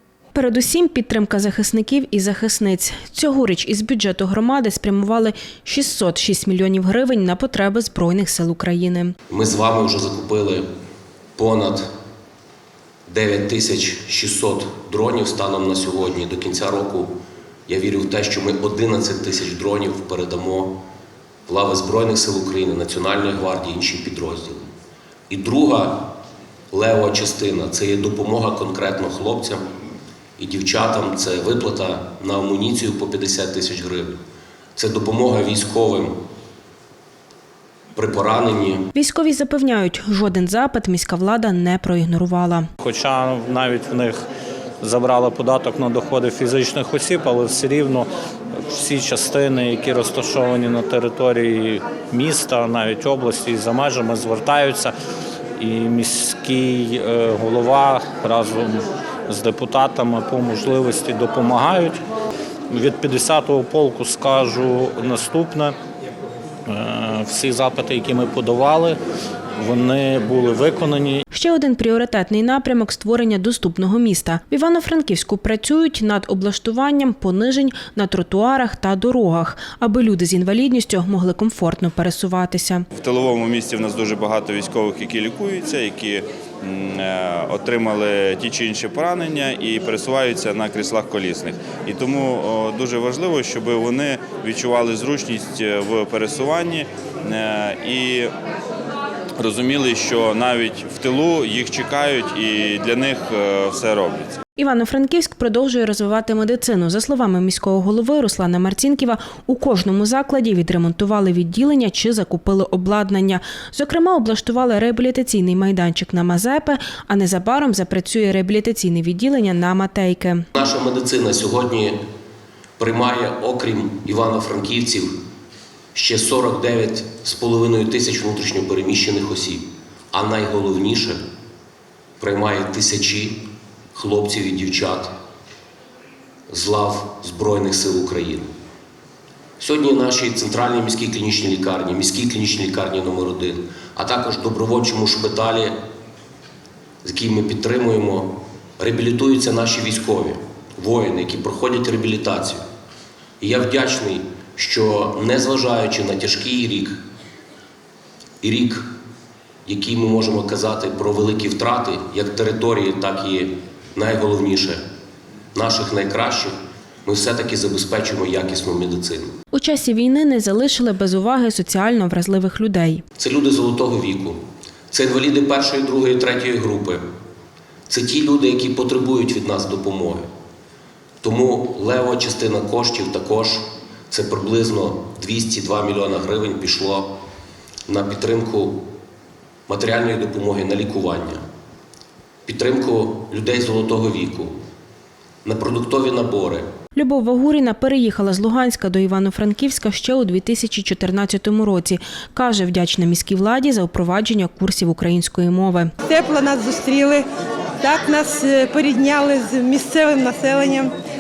Передусім підтримка захисників і захисниць. Цьогоріч із бюджету громади спрямували 606 мільйонів гривень на потреби Збройних сил України. Ми з вами вже закупили понад 9600 дронів станом на сьогодні. До кінця року я вірю в те, що ми 11 тисяч дронів передамо в лави Збройних сил України, Національної гвардії, інші підрозділи. І друга лева частина це є допомога конкретно хлопцям і дівчатам. Це виплата на амуніцію по 50 тисяч гривень. Це допомога військовим при пораненні, Військові запевняють, жоден запит міська влада не проігнорувала. Хоча навіть в них забрали податок на доходи фізичних осіб, але все рівно всі частини, які розташовані на території міста, навіть області і за межами, звертаються. І міський е, голова разом з депутатами по можливості допомагають. Від 50-го полку скажу наступне. Е, Всі запити, які ми подавали, вони були виконані. Ще один пріоритетний напрямок створення доступного міста. В Івано-Франківську працюють над облаштуванням понижень на тротуарах та дорогах, аби люди з інвалідністю могли комфортно пересуватися. В тиловому місті в нас дуже багато військових, які лікуються, які е, отримали ті чи інші поранення і пересуваються на кріслах колісних. І тому дуже важливо, щоб вони відчували зручність е, в пересуванні е, і розуміли, що навіть в тилу їх чекають і для них е, все робляться. Івано-Франківськ продовжує розвивати медицину. За словами міського голови Руслана Марцінківа, у кожному закладі відремонтували відділення чи закупили обладнання. Зокрема, облаштували реабілітаційний майданчик на Мазепи, а незабаром запрацює реабілітаційне відділення на Матейки. Наша медицина сьогодні приймає, окрім івано-франківців, ще 49,5 тисяч внутрішньопереміщених осіб. А найголовніше приймає тисячі хлопців і дівчат з лав Збройних сил України. Сьогодні наші центральні міські клінічні лікарні, міські клінічні лікарні номер 1 а також добровольчому шпиталі, з яким ми підтримуємо, реабілітуються наші військові, воїни, які проходять реабілітацію. І я вдячний, що незважаючи на тяжкий рік, і рік, який ми можемо казати про великі втрати, як території, так і найголовніше наших найкращих, ми все-таки забезпечуємо якісну медицину. У часі війни не залишили без уваги соціально вразливих людей. Це люди золотого віку, це інваліди першої, другої, третьої групи. Це ті люди, які потребують від нас допомоги. Тому лева частина коштів також це приблизно 202 мільйона гривень пішло на підтримку матеріальної допомоги на лікування, підтримку людей золотого віку, на продуктові набори. Любов Вагуріна переїхала з Луганська до Івано-Франківська ще у 2014 році. Каже, вдячна міській владі за впровадження курсів української мови. Тепло нас зустріли, так нас е, порідняли з місцевим населенням.